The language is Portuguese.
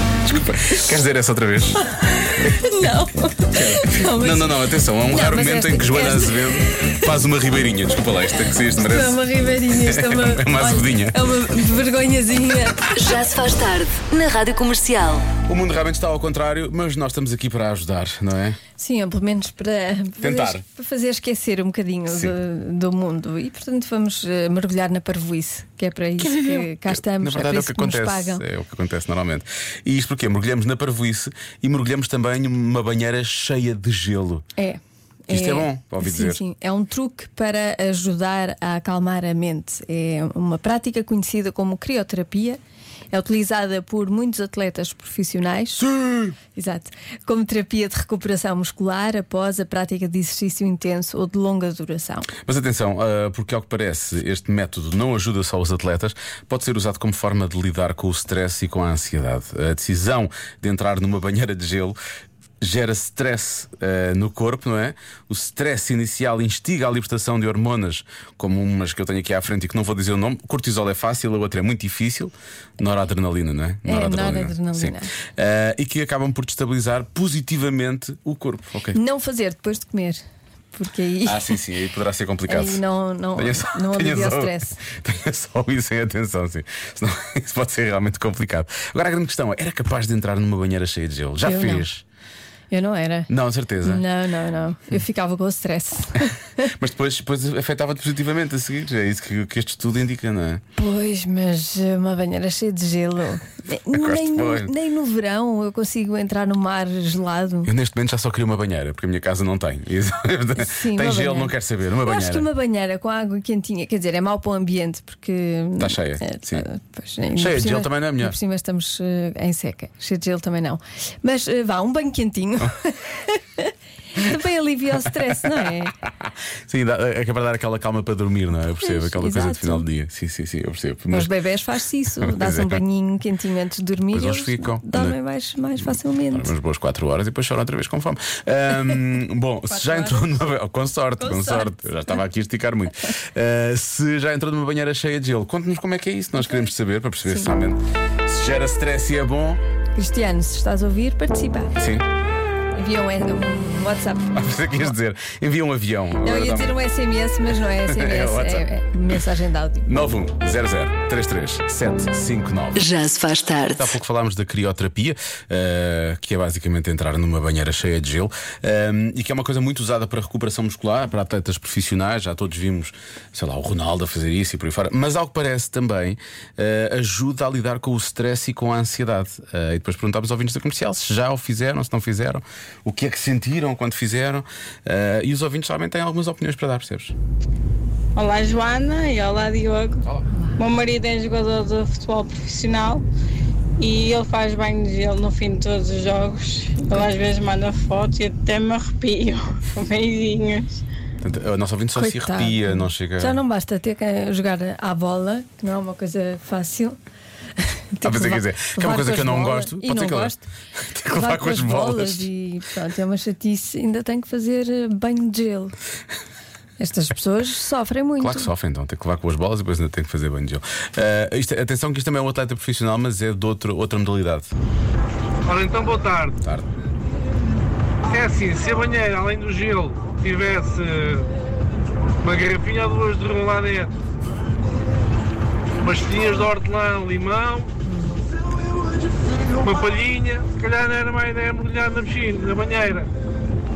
Desculpa. Queres dizer essa outra vez? Não. Não, mas Não, não, não, atenção. Há um Não, raro mas momento esta- em que Joana esta- Azevedo faz uma ribeirinha. Desculpa lá, isto é que se isto isto é merece. uma ribeirinha, isto é uma. É uma olha, azedinha. É uma vergonhazinha. Já se faz tarde na Rádio Comercial. O mundo realmente está ao contrário, mas nós estamos aqui para ajudar, não é? Sim, ou pelo menos para, para Tentar. fazer- para fazer esquecer um bocadinho Sim. do, do mundo. E portanto vamos eh, mergulhar na parvoíce, que é para isso que cá estamos, Na é verdade para é o isso que que, nos acontece. pagam. É o que acontece normalmente. E isto porque mergulhamos na parvoíce e mergulhamos também numa banheira cheia de gelo. É. Isto é bom, ouvi sim, dizer. Sim, é um truque para ajudar a acalmar a mente. É uma prática conhecida como crioterapia. É utilizada por muitos atletas profissionais. Sim! Exato. Como terapia de recuperação muscular após a prática de exercício intenso ou de longa duração. Mas atenção, ah, porque ao que parece, este método não ajuda só os atletas, pode ser usado como forma de lidar com o stress e com a ansiedade. A decisão de entrar numa banheira de gelo gera stress ah, no corpo, não é? O stress inicial instiga a libertação de hormonas, como umas que eu tenho aqui à frente e que não vou dizer o nome. Cortisol é fácil, a outra é muito difícil. Noradrenalina, não é? É, noradrenalina. Sim. Ah, e que acabam por destabilizar positivamente o corpo. Ok. Não fazer depois de comer, porque aí. Ah, sim, sim, aí poderá ser complicado. Aí não, não, Tenha só- não tenha alivia o só- um. stress. Tenha só isso em atenção, sim. Senão isso pode ser realmente complicado. Agora a grande questão é: era capaz de entrar numa banheira cheia de gelo? Já Eu não. fez? Eu não era. Não, de certeza. Não, não, não. Eu ficava com o stress. Mas depois, depois afetava-te positivamente a seguir. É isso que, que este estudo indica, não é? Pois, mas eh, uma banheira cheia de gelo. nem, no, muito. nem no verão eu consigo entrar no mar gelado. Eu neste momento já só queria uma banheira, porque a minha casa não tem. Isso- Sim, tem uma gelo, banheira. não quero saber. Uma Eu acho que banheira. uma banheira com água quentinha, quer dizer, é mau para o ambiente porque. Está cheia, É, sim. tá, pois, ainda Cheia por de cima- gelo também não é ainda melhor. Por cima estamos eh, em seca. Cheia de gelo também não. Mas eh, vá, um banho quentinho. também alivia o stress, não é? Sim, dá, acaba de dar aquela calma para dormir, não é? Eu percebo, Pois, aquela coisa exato. de final do dia. Sim, sim, sim, eu percebo. Aos Mas- bebés faz-se isso. Pois Dá-se é. um banhinho quentinho antes de dormir Pois e eles eles ficam, dormem né? mais, mais facilmente. Umas boas 4 horas e depois choram outra vez com fome. Ahm, bom, se já entrou numa. ba- Com sorte, com, Com sorte. sorte. Eu já estava aqui a esticar muito. Ah, se já entrou numa banheira cheia de gelo, conte-nos como é que é isso. Nós queremos saber para perceber se realmente se gera stress e é bom. Cristiano, se estás a ouvir, participa. Sim, Envia um, um WhatsApp. mas é que ias dizer. Envia um avião. Não, Agora ia dá-me- dizer um SMS, mas não é SMS, É é, WhatsApp. é mensagem de áudio. 910033759. Já se faz tarde. Há pouco falámos da crioterapia, eh, que é basicamente entrar numa banheira cheia de gelo, ehm, e que é uma coisa muito usada para recuperação muscular, para atletas profissionais. Já todos vimos, sei lá, o Ronaldo a fazer isso e por aí fora. Mas, ao que parece, também eh, ajuda a lidar com o stress e com a ansiedade. Eh, e depois perguntámos aos ouvintes da comercial se já o fizeram, se não fizeram, o que é que sentiram quando fizeram. Eh, e os ouvintes realmente têm algumas opiniões para dar, percebes? Olá Joana e olá Diogo. Meu marido é jogador de futebol profissional e ele faz banho de gelo no fim de todos os jogos. Ele às vezes manda fotos e até me arrepio. Beijinhos. Portanto, a nossa ouvinte só se Coitado. arrepia, não chega. Já não basta ter que jogar à bola, que não é uma coisa fácil. Ter Ah, pensei Tipo, que levar- ia dizer, que é uma levar coisa com que eu as não bolas. gosto. E Pode não ser que eu- gosto. Tem que levar com as bolas. E pronto, é uma chatice. Ainda tenho que fazer eh, banho de gelo. Estas pessoas sofrem muito. Claro que sofre, então, tem que levar com as bolas e depois ainda tem que fazer banho de gelo. Ah, isto- atenção, que isto também é um atleta profissional, mas é de outro- outra modalidade. Ora então, boa tarde. Tarde. É assim, se a banheira, além do gelo, tivesse uma garrafinha ou duas de rum lá dentro, umas folhinhas de hortelã, limão, uma palhinha, se calhar não era má ideia mergulhar na piscina, na banheira.